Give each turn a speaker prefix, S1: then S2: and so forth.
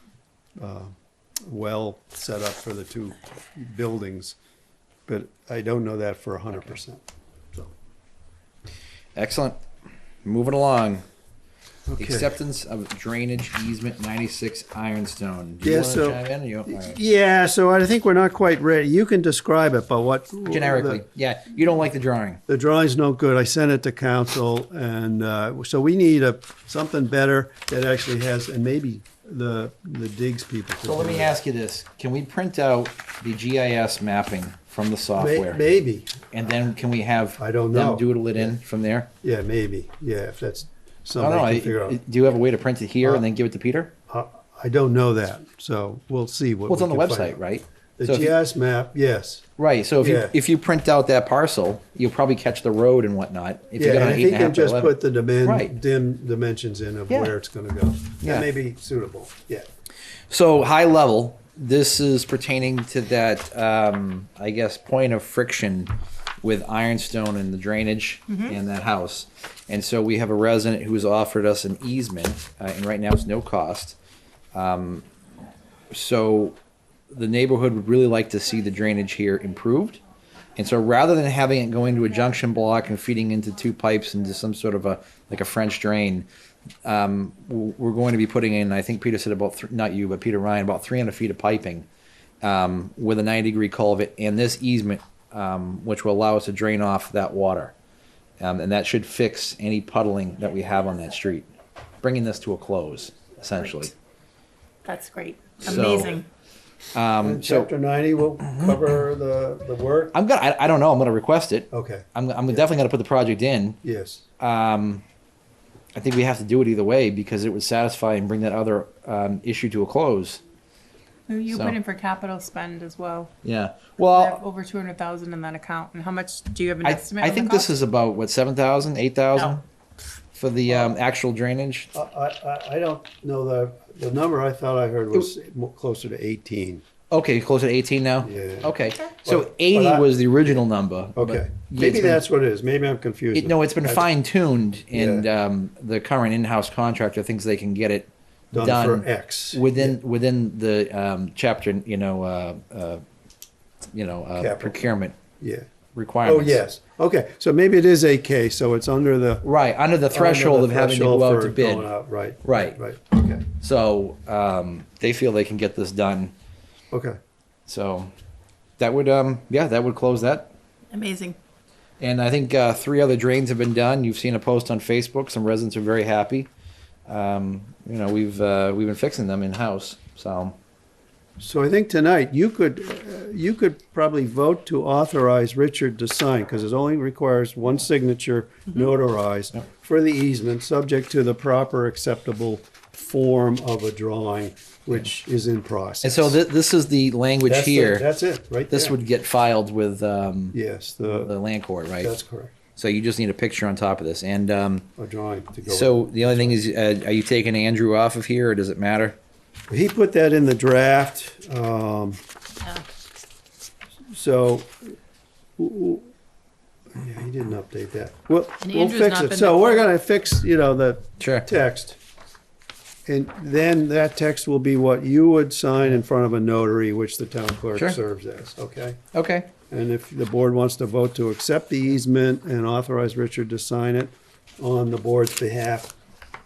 S1: uh, well set up for the two buildings, but I don't know that for a hundred percent. So,
S2: Excellent. Moving along.
S1: okay.
S2: Acceptance of drainage easement 96 Ironstone. Do you
S1: Yeah,
S2: want to
S1: so-
S2: chime in? Or you, all right.
S1: Yeah, so I think we're not quite ready. You can describe it, but what?
S2: Generically, yeah. You don't like the drawing.
S1: the drawing's no good. I sent it to council, and uh, so we need a something better that actually has, and maybe the the digs people. could
S2: So let
S1: do
S2: me
S1: it.
S2: ask you this. Can we print out the GIS mapping from the
S1: May-
S2: software?
S1: Maybe,
S2: And then can we have
S1: I don't know.
S2: them doodle it in from there?
S1: yeah, maybe, yeah. If that's
S2: I don't
S1: something
S2: know.
S1: I
S2: I-
S1: can figure out. Uh,
S2: Do you have a way to print it here and then give it to Peter?
S1: I, I don't know that, so we'll see what.
S2: Well, it's
S1: we
S2: on the
S1: can find
S2: website,
S1: out.
S2: right?
S1: The
S2: So if you-
S1: GIS map, yes.
S2: Right. So if
S1: Yeah.
S2: you if you print out that parcel, you'll probably catch the road and whatnot. If you
S1: Yeah,
S2: got
S1: and
S2: an
S1: if
S2: eight
S1: he
S2: and a half
S1: can
S2: by
S1: just
S2: 11.
S1: put the dimen,
S2: Right.
S1: dim dimensions in of
S2: Yeah.
S1: where it's gonna go,
S2: Yeah.
S1: that may be suitable, yeah.
S2: So high level, this is pertaining to that, um, I guess, point of friction with ironstone and the drainage in that house. And so we have a resident who's offered us an easement, uh, and right now it's no cost. Um, so the neighborhood would really like to see the drainage here improved. And so rather than having it go into a junction block and feeding into two pipes into some sort of a, like a French drain, um, w- we're going to be putting in, I think Peter said about, th- not you, but Peter Ryan, about 300 feet of piping um, with a 90 degree culvert and this easement, um, which will allow us to drain off that water. Um, and that should fix any puddling that we have on that street, bringing this to a close, essentially.
S3: That's great.
S2: So-
S3: Amazing.
S2: Um, so
S1: Chapter ninety will cover the, the work,
S2: I'm gonna, I, I don't know, I'm gonna request it.
S1: okay,
S2: I'm, I'm definitely gonna put the project in.
S1: yes.
S2: I think we have to do it either way because it would satisfy and bring that other um, issue to a close.
S3: Who you
S2: So-
S3: put in for capital spend as well?
S2: Yeah.
S3: We
S2: Well,
S3: have over two hundred thousand in that account, and how much, do you have an
S2: I,
S3: estimate
S2: I
S3: on the
S2: think this
S3: cost?
S2: is about what 7,000, 8,000
S3: No.
S2: for the um, actual drainage.
S1: I, I, I don't know the, the number I thought I heard was mo- closer to eighteen.
S2: Okay, close to 18 now.
S1: Yeah.
S2: Okay. So
S1: But-
S2: 80
S1: but I-
S2: was the original number. but
S1: Okay,
S2: yeah,
S1: maybe
S2: it's been-
S1: that's what it is, maybe I'm confused.
S2: It, no, it's been fine tuned, and
S1: Yeah.
S2: um, the current in-house contractor thinks they can get it done,
S1: Done for X.
S2: within within the um, chapter, you know, uh, uh, you know, uh,
S1: Capital.
S2: procurement
S1: Yeah, oh,
S2: requirements.
S1: yes, okay, so maybe it is a K, so it's under the.
S2: Right, under the threshold
S1: under
S2: of
S1: the
S2: having to
S1: threshold
S2: go out
S1: for
S2: to bid.
S1: going out, Right.
S2: Right.
S1: Right, okay,
S2: So um, they feel they can get this done.
S1: okay.
S2: So that would, um, yeah, that would close that.
S3: Amazing.
S2: And I think uh, three other drains have been done. You've seen a post on Facebook. Some residents are very happy. Um, you know, we've uh, we've been fixing them in house. So
S1: So I think tonight, you could, uh, you could probably vote to authorize Richard to sign, because it only requires one signature notarized for the easement, subject to the proper acceptable form of a drawing, which is in process.
S2: and so th- this is the language
S1: That's it,
S2: here.
S1: That's it, right
S2: this
S1: there.
S2: would get filed with um,
S1: Yes,
S2: the
S1: the,
S2: land court, right?
S1: that's correct,
S2: so you just need a picture on top of this. And um,
S1: a drawing to go.
S2: so the only thing is, uh, are you taking Andrew off of here, or does it matter?
S1: with. He put that in the draft, um,
S3: Yeah.
S1: so, w- w- yeah, he didn't update that. We'll,
S3: And
S1: we'll
S3: Andrew's
S1: fix
S3: not
S1: it.
S3: been
S1: So
S3: the-
S1: we're gonna fix, you know, the
S2: Sure.
S1: text. And then that text will be what you would sign in front of a notary, which the town clerk
S2: Sure.
S1: serves as, okay?
S2: Okay.
S1: And if the board wants to vote to accept the easement and authorize Richard to sign it on the board's behalf,